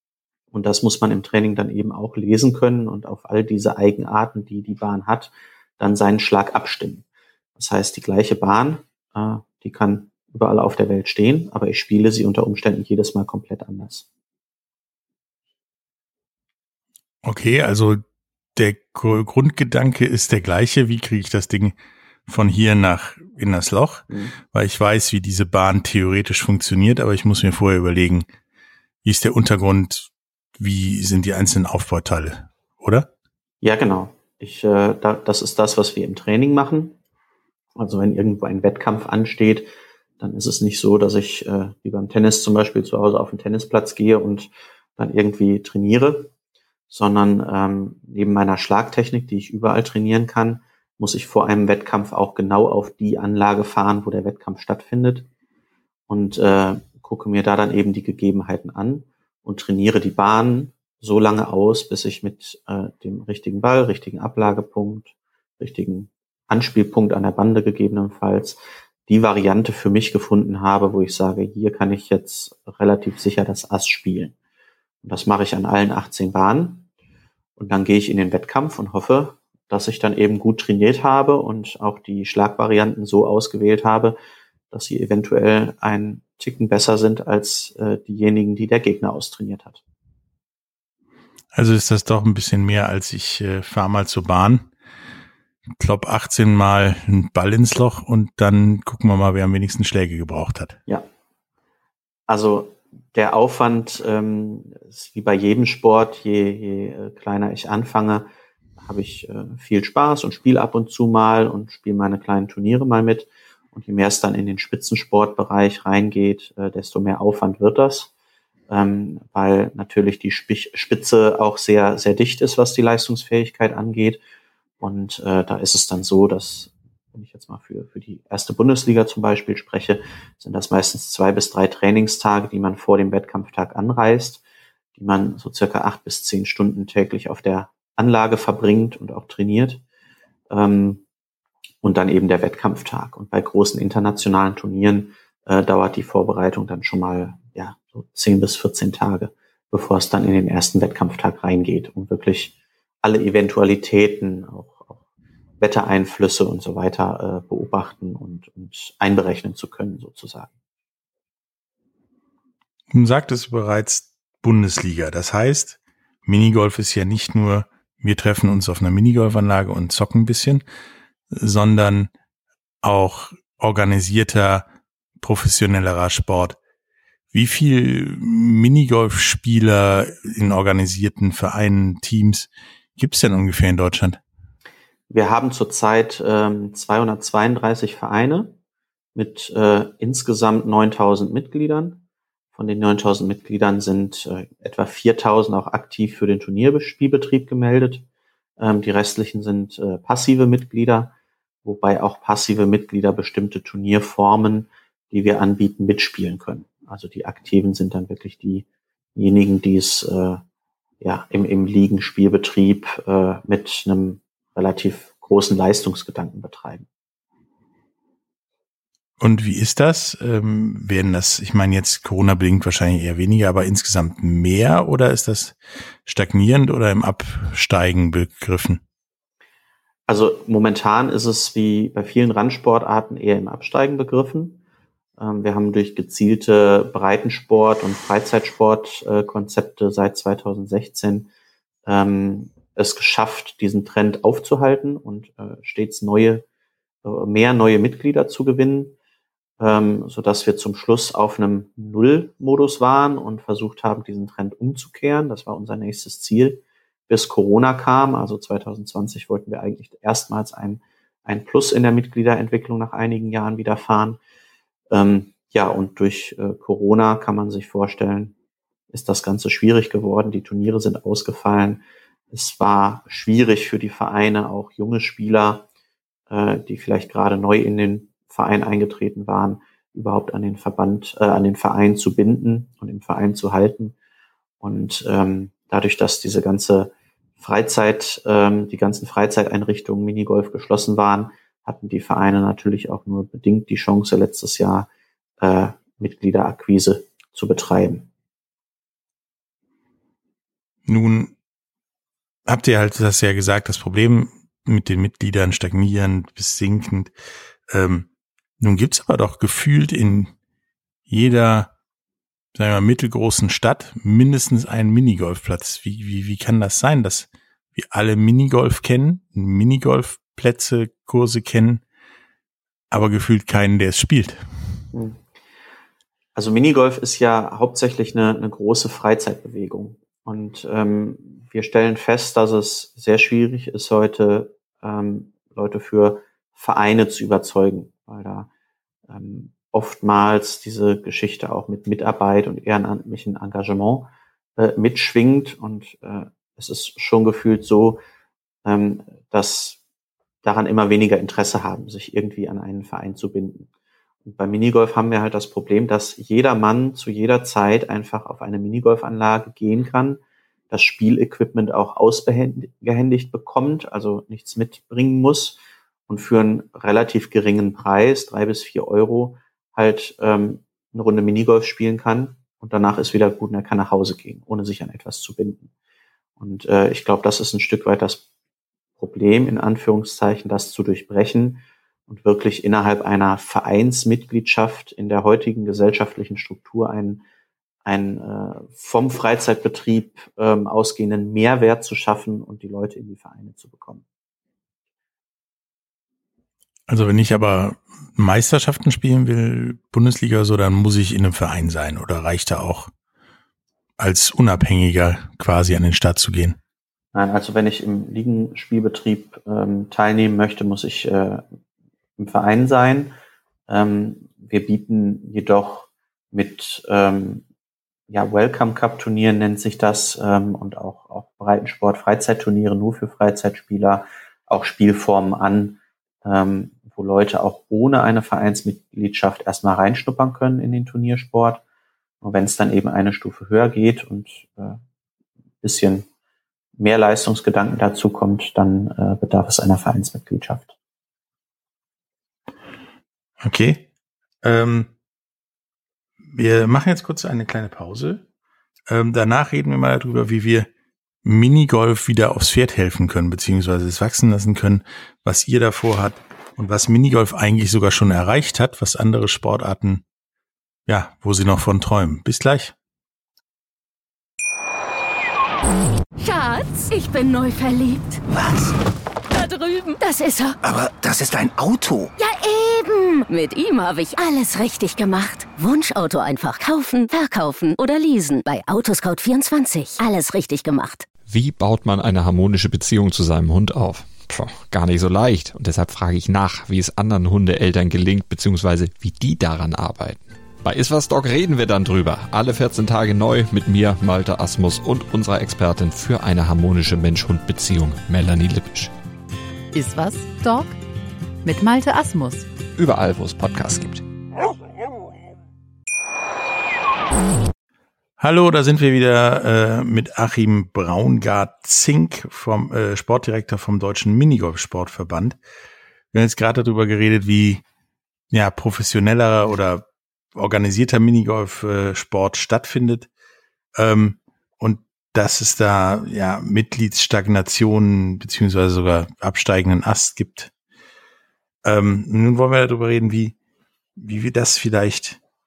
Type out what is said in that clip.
Und das muss man im Training dann eben auch lesen können und auf all diese Eigenarten, die die Bahn hat, dann seinen Schlag abstimmen. Das heißt, die gleiche Bahn, äh, die kann überall auf der Welt stehen, aber ich spiele sie unter Umständen jedes Mal komplett anders. Okay, also der Grundgedanke ist der gleiche. Wie kriege ich das Ding von hier nach in das Loch? Mhm. Weil ich weiß, wie diese Bahn theoretisch funktioniert, aber ich muss mir vorher überlegen, wie ist der Untergrund, wie sind die einzelnen Aufbauteile, oder? Ja, genau. Ich, äh, da, das ist das, was wir im Training machen. Also wenn irgendwo ein Wettkampf ansteht, dann ist es nicht so, dass ich äh, wie beim Tennis zum Beispiel zu Hause auf den Tennisplatz gehe und dann irgendwie trainiere, sondern ähm, neben meiner Schlagtechnik, die ich überall trainieren kann, muss ich vor einem Wettkampf auch genau auf die Anlage fahren, wo der Wettkampf stattfindet und äh, gucke mir da dann eben die Gegebenheiten an und trainiere die Bahn so lange aus, bis ich mit äh, dem richtigen Ball, richtigen Ablagepunkt, richtigen Anspielpunkt an der Bande gegebenenfalls die Variante für mich gefunden habe, wo ich sage, hier kann ich jetzt relativ sicher das Ass spielen. Und das mache ich an allen 18 Bahnen. Und dann gehe ich in den Wettkampf und hoffe, dass ich dann eben gut trainiert habe und auch die Schlagvarianten so ausgewählt habe, dass sie eventuell ein Ticken besser sind als äh, diejenigen, die der Gegner austrainiert hat. Also ist das doch ein bisschen mehr als ich äh, fahre mal zur Bahn glaube 18 Mal einen Ball ins Loch und dann gucken wir mal, wer am wenigsten Schläge gebraucht hat. Ja. Also der Aufwand ähm, ist wie bei jedem Sport, je, je äh, kleiner ich anfange, habe ich äh, viel Spaß und spiele ab und zu mal und spiele meine kleinen Turniere mal mit. Und je mehr es dann in den Spitzensportbereich reingeht, äh, desto mehr Aufwand wird das. Ähm, weil natürlich die Spitze auch sehr, sehr dicht ist, was die Leistungsfähigkeit angeht und äh, da ist es dann so, dass, wenn ich jetzt mal für, für die erste Bundesliga zum Beispiel spreche, sind das meistens zwei bis drei Trainingstage, die man vor dem Wettkampftag anreist, die man so circa acht bis zehn Stunden täglich auf der Anlage verbringt und auch trainiert. Ähm, und dann eben der Wettkampftag. Und bei großen internationalen Turnieren äh, dauert die Vorbereitung dann schon mal ja, so 10 bis 14 Tage, bevor es dann in den ersten Wettkampftag reingeht, um wirklich alle Eventualitäten, auch Wettereinflüsse und so weiter äh, beobachten und, und einberechnen zu können, sozusagen. Du sagtest bereits Bundesliga. Das heißt, Minigolf ist ja nicht nur, wir treffen uns auf einer Minigolfanlage und zocken ein bisschen, sondern auch organisierter, professionellerer Sport. Wie viel Minigolfspieler in organisierten Vereinen, Teams gibt es denn ungefähr in Deutschland? Wir haben zurzeit ähm, 232 Vereine mit äh, insgesamt 9000 Mitgliedern. Von den 9000 Mitgliedern sind äh, etwa 4000 auch aktiv für den Turnierspielbetrieb gemeldet. Ähm, die restlichen sind äh, passive Mitglieder, wobei auch passive Mitglieder bestimmte Turnierformen, die wir anbieten, mitspielen können. Also die Aktiven sind dann wirklich diejenigen, die es äh, ja, im, im Ligenspielbetrieb äh, mit einem relativ großen Leistungsgedanken betreiben. Und wie ist das? Ähm, werden das, ich meine jetzt Corona-bedingt wahrscheinlich eher weniger, aber insgesamt mehr oder ist das stagnierend oder im Absteigen begriffen? Also momentan ist es wie bei vielen Randsportarten eher im Absteigen begriffen. Ähm, wir haben durch gezielte Breitensport- und Freizeitsportkonzepte seit 2016 ähm, es geschafft, diesen Trend aufzuhalten und äh, stets neue, äh, mehr neue Mitglieder zu gewinnen ähm, so dass wir zum Schluss auf einem Null-Modus waren und versucht haben, diesen Trend umzukehren. Das war unser nächstes Ziel, bis Corona kam. Also 2020 wollten wir eigentlich erstmals ein, ein Plus in der Mitgliederentwicklung nach einigen Jahren wieder fahren. Ähm, ja, und durch äh, Corona kann man sich vorstellen, ist das Ganze schwierig geworden. Die Turniere sind ausgefallen. Es war schwierig für die Vereine, auch junge Spieler, äh, die vielleicht gerade neu in den Verein eingetreten waren, überhaupt an den Verband, äh, an den Verein zu binden und im Verein zu halten. Und ähm, dadurch, dass diese ganze Freizeit, ähm, die ganzen Freizeiteinrichtungen Minigolf geschlossen waren, hatten die Vereine natürlich auch nur bedingt die Chance, letztes Jahr äh, Mitgliederakquise zu betreiben. Nun habt ihr halt das ja gesagt, das Problem mit den Mitgliedern stagnierend bis sinkend. Ähm, nun gibt's aber doch gefühlt in jeder, sagen wir mal, mittelgroßen Stadt mindestens einen Minigolfplatz. Wie, wie, wie kann das sein, dass wir alle Minigolf kennen, Minigolfplätze, Kurse kennen, aber gefühlt keinen, der es spielt? Hm. Also Minigolf ist ja hauptsächlich eine, eine große Freizeitbewegung. Und ähm, wir stellen fest, dass es sehr schwierig ist, heute ähm, Leute für Vereine zu überzeugen weil da ähm, oftmals diese Geschichte auch mit Mitarbeit und ehrenamtlichen Engagement äh, mitschwingt und äh, es ist schon gefühlt so, ähm, dass daran immer weniger Interesse haben, sich irgendwie an einen Verein zu binden. Und beim Minigolf haben wir halt das Problem, dass jeder Mann zu jeder Zeit einfach auf eine Minigolfanlage gehen kann, das Spielequipment auch ausgehändigt bekommt, also nichts mitbringen muss und für einen relativ geringen Preis, drei bis vier Euro, halt ähm, eine Runde Minigolf spielen kann und danach ist wieder gut und er kann nach Hause gehen, ohne sich an etwas zu binden. Und äh, ich glaube, das ist ein Stück weit das Problem, in Anführungszeichen, das zu durchbrechen und wirklich innerhalb einer Vereinsmitgliedschaft in der heutigen gesellschaftlichen Struktur einen, einen äh, vom Freizeitbetrieb ähm, ausgehenden Mehrwert zu schaffen und die Leute in die Vereine zu bekommen. Also wenn ich aber Meisterschaften spielen will, Bundesliga so, dann muss ich in einem Verein sein oder reicht da auch als Unabhängiger quasi an den Start zu gehen? Nein, also wenn ich im Ligenspielbetrieb ähm, teilnehmen möchte, muss ich äh, im Verein sein. Ähm, wir bieten jedoch mit ähm, ja, Welcome Cup Turnieren nennt sich das ähm, und auch, auch Breitensport Freizeitturniere nur für Freizeitspieler auch Spielformen an, ähm, wo Leute auch ohne eine Vereinsmitgliedschaft erstmal reinschnuppern können in den Turniersport. Und wenn es dann eben eine Stufe höher geht und äh, bisschen mehr Leistungsgedanken dazu kommt, dann äh, bedarf es einer Vereinsmitgliedschaft. Okay. Ähm, wir machen jetzt kurz eine kleine Pause. Ähm, danach reden wir mal darüber, wie wir Minigolf wieder aufs Pferd helfen können, beziehungsweise es wachsen lassen können, was ihr davor hat und was Minigolf eigentlich sogar schon erreicht hat, was andere Sportarten, ja, wo sie noch von träumen. Bis gleich. Schatz, ich bin neu verliebt. Was? Da drüben. Das ist er. Aber das ist ein Auto. Ja, eben. Mit ihm habe ich alles richtig gemacht. Wunschauto einfach kaufen, verkaufen oder leasen. Bei Autoscout24. Alles richtig gemacht. Wie baut man eine harmonische Beziehung zu seinem Hund auf? Puh, gar nicht so leicht. Und deshalb frage ich nach, wie es anderen Hundeeltern gelingt, beziehungsweise wie die daran arbeiten. Bei Iswas Dog reden wir dann drüber. Alle 14 Tage neu mit mir, Malte Asmus und unserer Expertin für eine harmonische Mensch-Hund-Beziehung, Melanie Lippisch. Iswas Dog mit Malte Asmus. Überall, wo es Podcasts gibt. Hallo, da sind wir wieder äh, mit Achim Braungart-Zink, vom äh, Sportdirektor vom Deutschen Minigolf-Sportverband. Wir haben jetzt gerade darüber geredet, wie ja professioneller oder organisierter Minigolf-Sport stattfindet. Ähm, und dass es da ja Mitgliedsstagnationen beziehungsweise sogar absteigenden Ast gibt. Ähm, nun wollen wir darüber reden, wie, wie wir das vielleicht